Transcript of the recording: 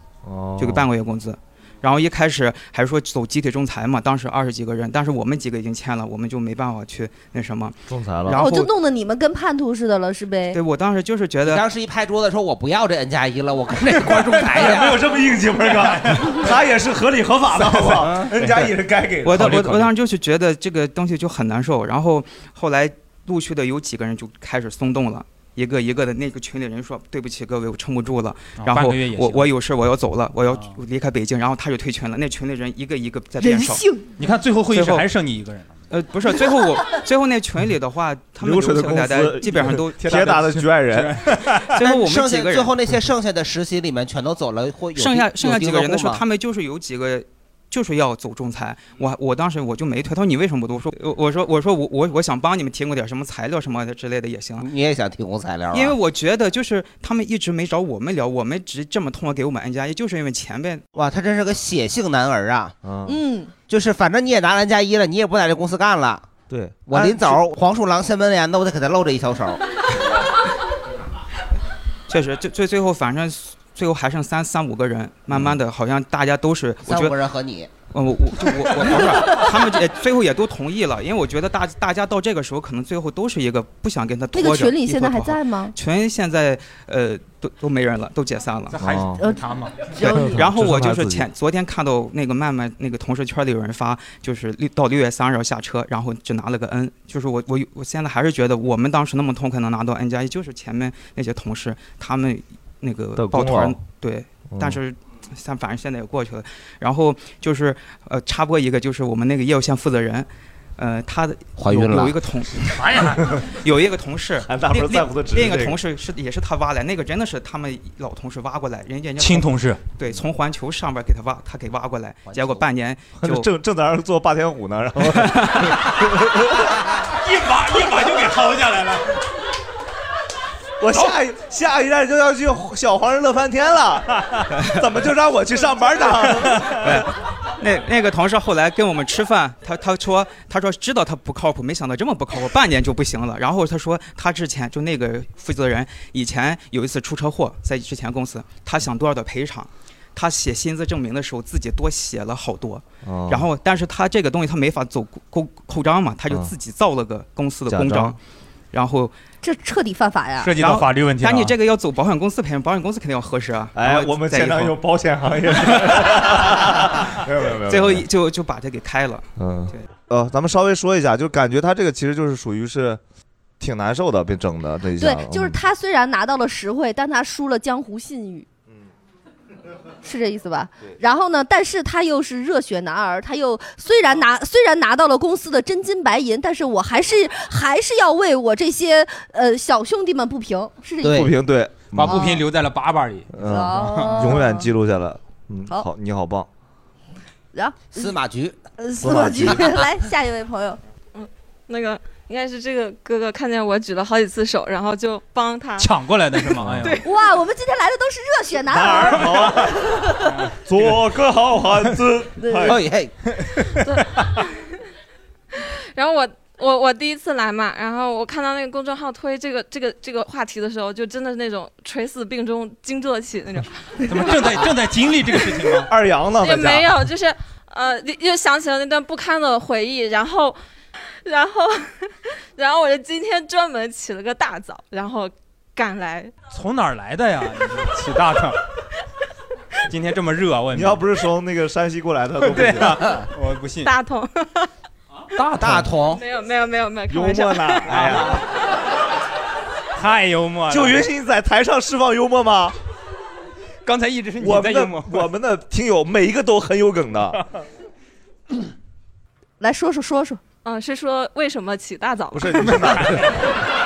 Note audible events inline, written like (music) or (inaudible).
哦就给半个月工资。然后一开始还说走集体仲裁嘛，当时二十几个人，但是我们几个已经签了，我们就没办法去那什么。哦仲裁了，然后哦我就弄得你们跟叛徒似的了，是呗？对我当时就是觉你得，当时一拍桌子说：“我不要这 (laughs) N 加一了，我跟这观众台 (laughs) 去。”没有这么硬气，不是哥，他也是合理合法 (laughs) 的，好不好？N 加一是该给的哎我当考虑我考虑我当时就是觉得这个东西就很难受。然后后来陆续的有几个人就开始松动了，一个一个的那个群里人说对不起各位，我撑不住了，然哦半后个月也我行我有事我要走了，我要啊离开北京，然后他就退群了，那群里人一个一个在变人少。性，你看最后会议最室后还剩你一个人了，啊呃，不是，最后我 (laughs) 最后那群里的话，他们流水的留下来公司基本 (laughs) 上都铁打的局外人， (laughs) 最后我们剩几下个人最后那些剩下的实习里面全都走了，或有剩下剩下几个人的时候，有他们就是有几个。就是要走仲裁，我我当时我就没推，他说你为什么不我说我我说我说我我我想帮你们提供点什么材料什么的之类的也行，你也想提供材料啊？因为我觉得就是他们一直没找我们聊，我们只这么痛了给我们 N 加一，就是因为前辈哇，他真是个血性男儿啊！嗯，嗯，就是反正你也拿 N 加一了，你也不在这公司干了。对，我按啊临走黄鼠狼掀门帘子，我得给他露这一小手。确实最最最后反正最后还剩三三五个人，慢慢的好像大家都是我嗯三觉五得个人和你，嗯，我我就我我不是，他们也哎最后也都同意了，因为我觉得大大家到这个时候，可能最后都是一个不想跟他那拖着。个群里一现拖在还拖好？在吗？群现在呃都都没人了，都解散了这。还哦是他吗？只有你。 (laughs) 然后我就只剩他是自己前昨天看到那个曼曼那个同事圈里有人发，就是六到六月三十号下车，然后只拿了个 N，就是我我我现在还是觉得我们当时那么痛快能拿到 N 加一，就是前面那些同事他们那的功个抱团劳对嗯但是但反正现在也过去了。然后就是呃，插播一个，就是我们那个业务线负责人，呃，他的怀有孕了有一个同啥呀？ (laughs) 有一个同 (laughs) 事俺大不是在乎的只是另一个这个同事是也是他挖来，那个真的是他们老同事挖过来，人家人家亲同事，对从环球上边给他挖，他给挖过来环，结果球半年就正正在 (laughs) 那儿做霸天虎呢，然后一把一把就给薅下来了。我下一下一站就要去小黄人乐翻天了，怎么就让我去上班呢？那那个同事后来跟我们吃饭，他他说他说知道他不靠谱，没想到这么不靠谱，半年就不行了。然后他说他之前就那个负责人以前有一次出车祸，在之前公司，他想多少的赔偿，他写薪资证明的时候自己多写了好多，哦然后但是他这个东西他没法走扣扣章嘛，他就嗯自己造了个公司的假公章章，然后这彻底犯法呀！涉及到法律问题了但啊。你这个要走保险公司赔偿，保险公司肯定要核实啊。然哎，后我们再以现场后有保 (laughs) 险行业，没有没有没有，最后一就就把这给开了。嗯对，呃，咱们稍微说一下，就感觉他这个其实就是属于是挺难受的，被整的这一下，对，就是他虽然拿到了实惠，但他输了江湖信誉。嗯 (laughs) 是这意思吧？然后呢？但是他又是热血男儿，他又虽然啊拿虽然拿到了公司的真金白银，但是我还是还是要为我这些呃小兄弟们不平，是这意嗯思不平对，把不平留在了粑粑里，嗯，哦永远记录下来。嗯，好好，你好棒，然后司马局，呃司马局， (laughs) 来下一位朋友，嗯那个应该是这个哥哥看见我举了好几次手，然后就帮他。抢过来的 (laughs) 是吗？哎呀，对 (laughs) 哇，我们今天来的都是热血男儿，好啊，做个好汉 (laughs) 子。对哎嘿嘿， (laughs) 然后我我我第一次来嘛，然后我看到那个公众号推这个这个这个话题的时候，就真的是那种垂死病中惊坐起那种，哎怎么 (laughs) 正在正在经历这个事情吗？二阳呢？也在家没有，就是呃，又想起了那段不堪的回忆，然后。然后， (laughs) 然后我就今天专门起了个大早，然后赶来从哪儿来的 (laughs) 呀？你起大早，今天这么热，我也你没要不是从那个山西过来的，都不 (laughs) 对行。啊，我不信。大同，大大同没有没有没有没有，开幽玩笑 (laughs) 默，(laughs) 呢？哎呀， (laughs) 太幽默了。就允许你在台上释放幽默吗？刚才一直是你我在们幽的默。我们的听友每一个都很有梗的，来说说说说，嗯，是说为什么起大早？不是你是哪儿的？